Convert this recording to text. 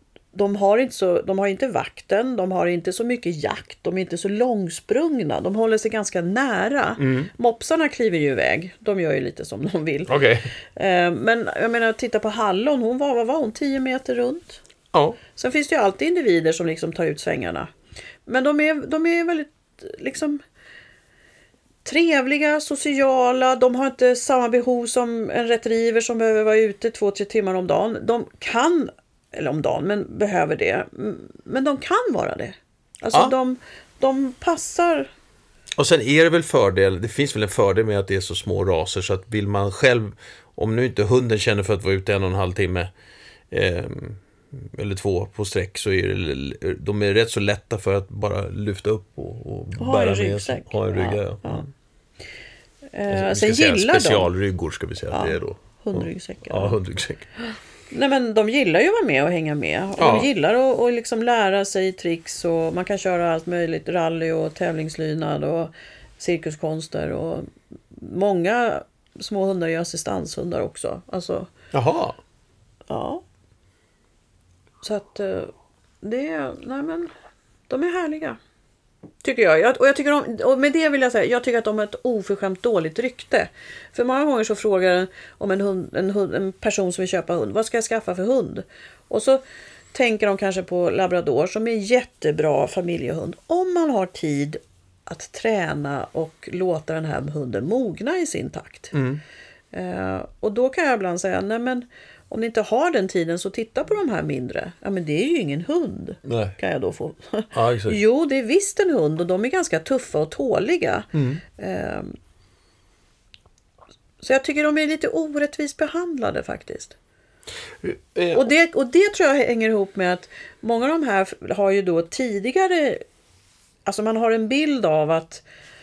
de, har inte så, de har inte vakten, de har inte så mycket jakt, de är inte så långsprungna. De håller sig ganska nära. Mopsarna kliver ju iväg, de gör ju lite som de vill. Okej. Eh, men jag menar, titta på Hallon, hon var, vad var hon, 10 meter runt? Ja. Sen finns det ju alltid individer som liksom tar ut svängarna. Men de är, de är väldigt liksom trevliga, sociala, de har inte samma behov som en retriever som behöver vara ute två, tre timmar om dagen. De kan, eller om dagen, men behöver det. Mm, Men de kan vara det. Alltså Ja. de, de passar. Och sen är det väl fördel, det finns väl en fördel med att det är så små raser så att vill man själv, om nu inte hunden känner för att vara ute en och en halv timme ehm, eller två på sträck så är det, de är rätt så lätta för att bara lyfta upp och, och ha bära en med sig. ryggsäck. Ha en rygga, ja. Ja, Mm. Eh, Vi sen ska säga gillar de Specialryggor ska vi säga att det är då. hundryggsäckar. Ja, hundryggsäck. Nej men de gillar ju att vara med och hänga med. Och Ja. De gillar att och liksom lära sig tricks och man kan köra allt möjligt. Rally och tävlingslydnad och cirkuskonster och många små hundar är assistanshundar också. Alltså, Jaha. ja. Så att eh, det är, nej men, de är härliga. Tycker jag. jag och, jag tycker om, och med det vill jag säga, jag tycker att de har ett oförskämt dåligt rykte. För många gånger så frågar en, om en, hund, en, hund, en person som vill köpa hund, vad ska jag skaffa för hund? Och så tänker de kanske på labrador som är en jättebra familjehund. Om man har tid att träna och låta den här hunden mogna i sin takt. Eh, och då kan jag ibland säga, nej men om ni inte har den tiden så titta på de här mindre. Ja men det är ju ingen hund. Nej. Kan jag då få. Ja, exakt. Jo, det är visst en hund och de är ganska tuffa och tåliga. Mm. Ehm, Så jag tycker de är lite orättvist behandlade faktiskt. Eh, Och det, och det tror jag hänger ihop med att många av de här f- har ju då tidigare, alltså man har en bild av att